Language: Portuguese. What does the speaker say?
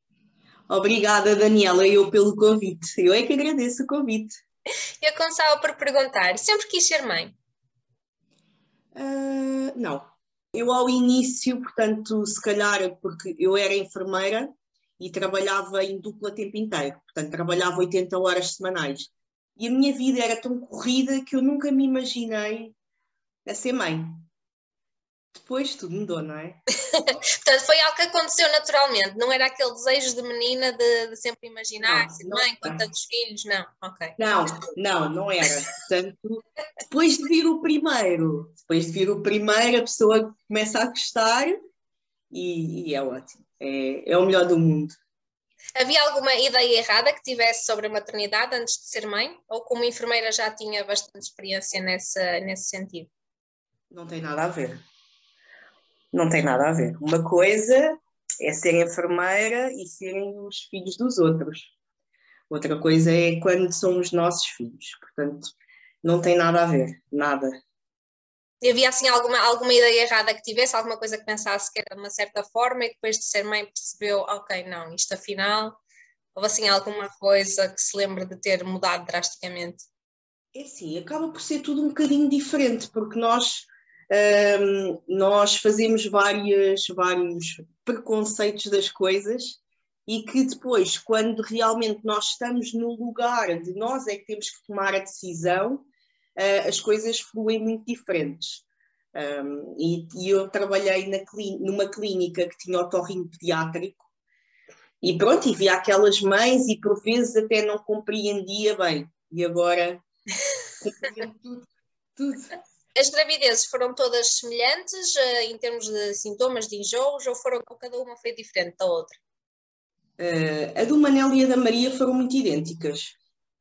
Obrigada, Daniela, eu pelo convite. Eu é que agradeço o convite. Eu começava por perguntar: sempre quis ser mãe? Uh, não. Eu, ao início, portanto, se calhar, porque eu era enfermeira e trabalhava em dupla tempo inteiro, portanto, trabalhava 80 horas semanais. E a minha vida era tão corrida que eu nunca me imaginei a ser mãe. Depois tudo mudou, não é? Portanto, foi algo que aconteceu naturalmente, não era aquele desejo de menina de, de sempre imaginar, não, ser mãe com tantos filhos, não, ok. Não, não, não era. Portanto, depois de vir o primeiro, depois de vir o primeiro, a pessoa começa a gostar e, e é ótimo, é, é o melhor do mundo. Havia alguma ideia errada que tivesse sobre a maternidade antes de ser mãe? Ou como enfermeira já tinha bastante experiência nessa, nesse sentido? Não tem nada a ver não tem nada a ver. Uma coisa é ser enfermeira e serem os filhos dos outros. Outra coisa é quando são os nossos filhos. Portanto, não tem nada a ver, nada. E havia assim alguma, alguma ideia errada que tivesse, alguma coisa que pensasse que era de uma certa forma e depois de ser mãe percebeu, ok, não, isto afinal, houve assim alguma coisa que se lembre de ter mudado drasticamente? É sim, acaba por ser tudo um bocadinho diferente, porque nós um, nós fazemos várias, vários preconceitos das coisas e que depois, quando realmente nós estamos no lugar de nós é que temos que tomar a decisão, uh, as coisas fluem muito diferentes. Um, e, e, eu trabalhei na, numa clínica que tinha otorrino pediátrico e pronto, e via aquelas mães e por vezes até não compreendia bem. E agora tudo, tudo. As gravidezes foram todas semelhantes uh, em termos de sintomas de enjoos ou foram cada uma foi diferente da outra? Uh, a do Manel e a da Maria foram muito idênticas.